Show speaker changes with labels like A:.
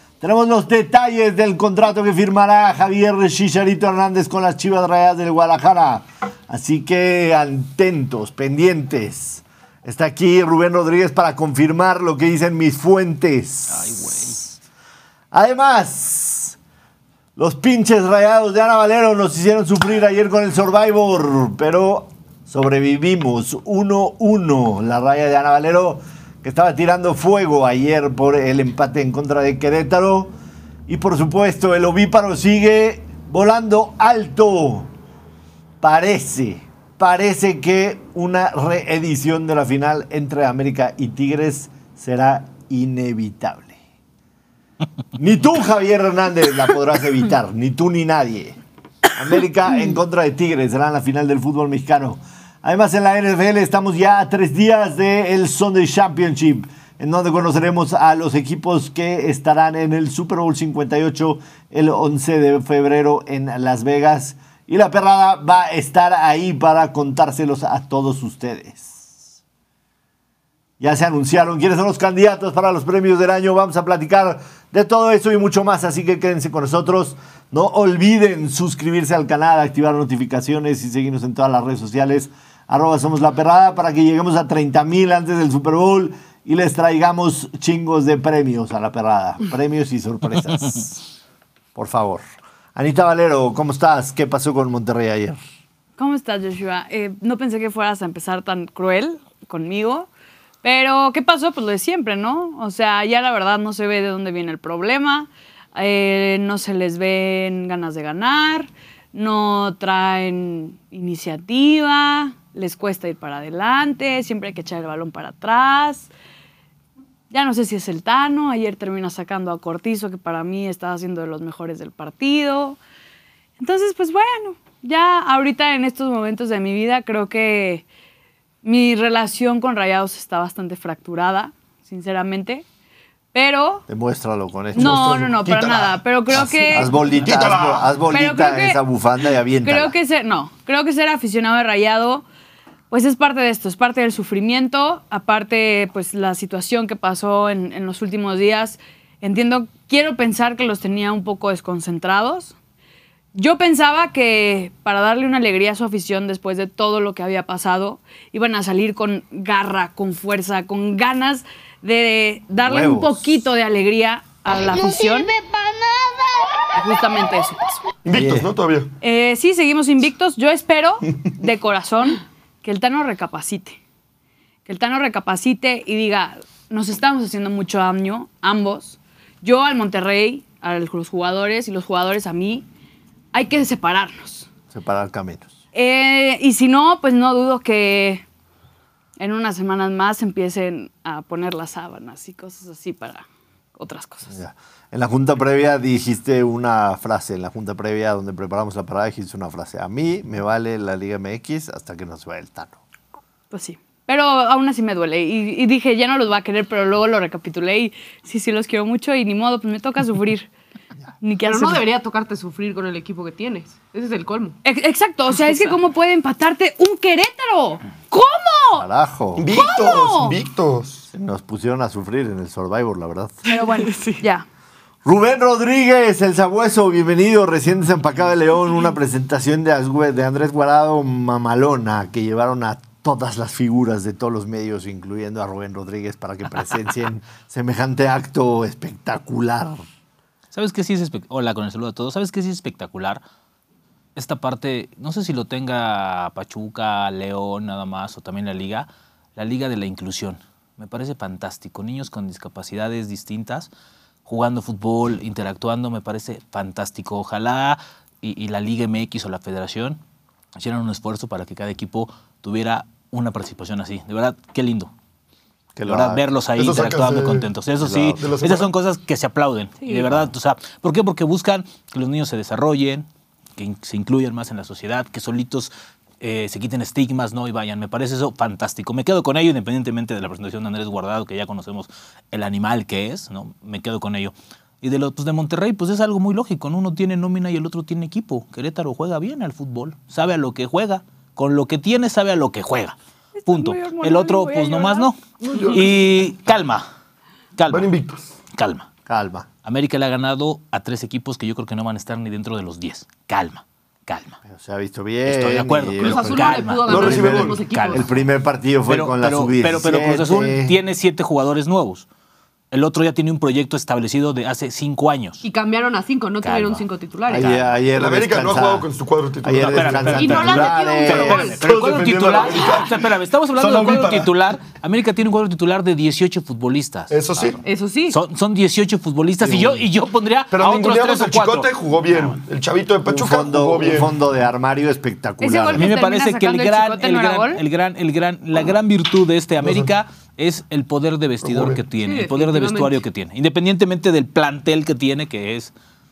A: Tenemos los detalles del contrato que firmará Javier Chicharito Hernández con las Chivas Rayadas del Guadalajara. Así que atentos, pendientes. Está aquí Rubén Rodríguez para confirmar lo que dicen mis fuentes.
B: Ay, güey.
A: Además, los pinches rayados de Ana Valero nos hicieron sufrir ayer con el Survivor, pero sobrevivimos 1-1. La raya de Ana Valero que estaba tirando fuego ayer por el empate en contra de Querétaro. Y por supuesto, el ovíparo sigue volando alto. Parece, parece que una reedición de la final entre América y Tigres será inevitable. Ni tú, Javier Hernández, la podrás evitar. Ni tú ni nadie. América en contra de Tigres será en la final del fútbol mexicano. Además, en la NFL estamos ya a tres días del Sunday Championship, en donde conoceremos a los equipos que estarán en el Super Bowl 58 el 11 de febrero en Las Vegas. Y la perrada va a estar ahí para contárselos a todos ustedes. Ya se anunciaron quiénes son los candidatos para los premios del año. Vamos a platicar de todo eso y mucho más, así que quédense con nosotros. No olviden suscribirse al canal, activar notificaciones y seguirnos en todas las redes sociales. Arroba somos la perrada para que lleguemos a 30 mil antes del Super Bowl y les traigamos chingos de premios a la perrada. Premios y sorpresas. Por favor. Anita Valero, ¿cómo estás? ¿Qué pasó con Monterrey ayer?
C: ¿Cómo estás, Joshua? Eh, no pensé que fueras a empezar tan cruel conmigo. Pero, ¿qué pasó? Pues lo de siempre, ¿no? O sea, ya la verdad no se ve de dónde viene el problema, eh, no se les ven ganas de ganar, no traen iniciativa, les cuesta ir para adelante, siempre hay que echar el balón para atrás. Ya no sé si es el Tano, ayer termina sacando a Cortizo, que para mí estaba siendo de los mejores del partido. Entonces, pues bueno, ya ahorita en estos momentos de mi vida creo que mi relación con Rayados está bastante fracturada, sinceramente. Pero
A: Demuéstralo con esto.
C: no, no, no, para
B: Quítala.
C: nada. Pero creo que
A: Haz bolita, haz, bo- haz
C: Pero creo
A: bolita
C: que-
A: esa bufanda y avienta.
C: creo que ser, no, creo que ser aficionado de Rayado, pues es parte de esto, es parte del sufrimiento, aparte pues la situación que pasó en, en los últimos días. Entiendo, quiero pensar que los tenía un poco desconcentrados. Yo pensaba que para darle una alegría a su afición después de todo lo que había pasado, iban a salir con garra, con fuerza, con ganas de darle un
A: Huevos.
C: poquito de alegría a la afición. Justamente eso pasó.
B: Invictos, ¿no? Todavía.
C: Eh, sí, seguimos invictos. Yo espero de corazón que el Tano recapacite. Que el Tano recapacite y diga, nos estamos haciendo mucho daño, ambos. Yo al Monterrey, a los jugadores y los jugadores a mí. Hay que separarnos.
A: Separar caminos.
C: Eh, y si no, pues no dudo que en unas semanas más empiecen a poner las sábanas y cosas así para otras cosas.
A: Ya. En la junta previa dijiste una frase, en la junta previa donde preparamos la parada dijiste una frase. A mí me vale la Liga MX hasta que nos va el Tano.
C: Pues sí. Pero aún así me duele. Y, y dije, ya no los va a querer, pero luego lo recapitulé y sí, sí los quiero mucho y ni modo, pues me toca sufrir. ni que
D: Pero no debería tocarte sufrir con el equipo que tienes. Ese es el colmo.
C: Exacto, o sea, es que cómo puede empatarte un Querétaro. ¿Cómo?
A: Carajo.
B: Invictos,
C: ¿Cómo?
B: invictos.
A: Nos pusieron a sufrir en el Survivor, la verdad.
C: Pero bueno, ya.
A: Rubén Rodríguez, el sabueso, bienvenido. Recién desempacado de León, una presentación de, Asgüe- de Andrés Guarado Mamalona, que llevaron a todas las figuras de todos los medios, incluyendo a Rubén Rodríguez, para que presencien semejante acto espectacular.
E: ¿Sabes qué sí es espectacular? Hola, con el saludo a todos. ¿Sabes qué sí es espectacular? Esta parte, no sé si lo tenga Pachuca, León, nada más, o también la Liga, la Liga de la Inclusión. Me parece fantástico. Niños con discapacidades distintas, jugando fútbol, interactuando, me parece fantástico. Ojalá y, y la Liga MX o la Federación hicieran un esfuerzo para que cada equipo tuviera una participación así. De verdad, qué lindo.
A: Que
E: Que
A: lo
E: verdad,
A: haga.
E: verlos ahí
B: Ah, Eso sacas
E: interactuando
B: de-
E: contentos. Eso
A: de
E: sí,
A: la-
B: de la semana.
E: esas son cosas que se aplauden. y de verdad, o sea, ¿por qué? Porque buscan que los niños se desarrollen, que in- se incluyan más en la sociedad, que solitos eh, se quiten estigmas, ¿no? Y vayan. Me parece eso fantástico. Me quedo con ello, independientemente de la presentación de Andrés Guardado, que ya conocemos el animal que es, ¿no? Me quedo con ello. Y de los pues, de Monterrey, pues es algo muy lógico, ¿no? Uno tiene nómina y el otro tiene equipo. Querétaro juega bien al fútbol, sabe a lo que juega. Con lo que tiene sabe a lo que juega. Punto.
C: muy hormonal,
E: El otro,
C: voy a
E: pues nomás no.
C: llorar.
E: Y calma. Calma.
B: Van invictos.
E: Calma.
A: Calma.
E: América le ha ganado a tres equipos que yo creo que no van a estar ni dentro de los 10. Calma, calma.
A: Pero se ha visto bien.
E: Estoy de acuerdo.
A: y-
E: Cruz
D: Cruz Azul no
E: Calma.
D: le pudo
B: No
D: ganar
B: recibe
D: a
B: gol.
D: los equipos.
A: El primer partido fue
E: Pero,
A: con la
E: pero-
A: sub-17.
E: pero- pero Cruz Azul tiene siete jugadores nuevos. El otro ya tiene un proyecto establecido de hace cinco años.
D: Y cambiaron a cinco, no
E: Calma.
D: tuvieron cinco titulares.
A: Ayer, ayer
B: El América no ha
A: descansa-
B: jugado con su cuadro titular.
A: Ayer
E: No, espérame,
A: descansan
E: espérame. Y no
D: le han metido un
A: titulares.
E: Pero,
D: gol.
E: espérame, pero el
B: Todos
E: cuadro
B: defendiendo
E: titular.
B: a la América.
E: Espérame, estamos hablando
B: Son
E: del cuadro
B: ovíparas.
E: titular. América tiene un cuadro titular de 18 futbolistas.
B: Eso sí.
D: Eso sí.
E: Son, son 18 futbolistas y yo, y yo pondría a
B: Pero
E: otros
B: ninguneamos
E: tres o
B: el
E: cuatro.
B: chicote jugó bien. El chavito de
A: Un
B: Pachuca
A: fondo,
B: jugó
A: un
B: bien.
A: fondo de armario
C: Ese
A: espectacular.
C: gol
E: A mí me
C: Termina
E: parece que el
C: sacando el
E: gran,
C: chicote,
E: el
C: ¿no era
E: gran,
C: gol?
E: el gran, el gran, la gran virtud de este América es el poder de vestidor que tiene,
D: Sí,
E: el poder de
D: definitivamente.
E: vestuario que tiene, independientemente del plantel que tiene, que es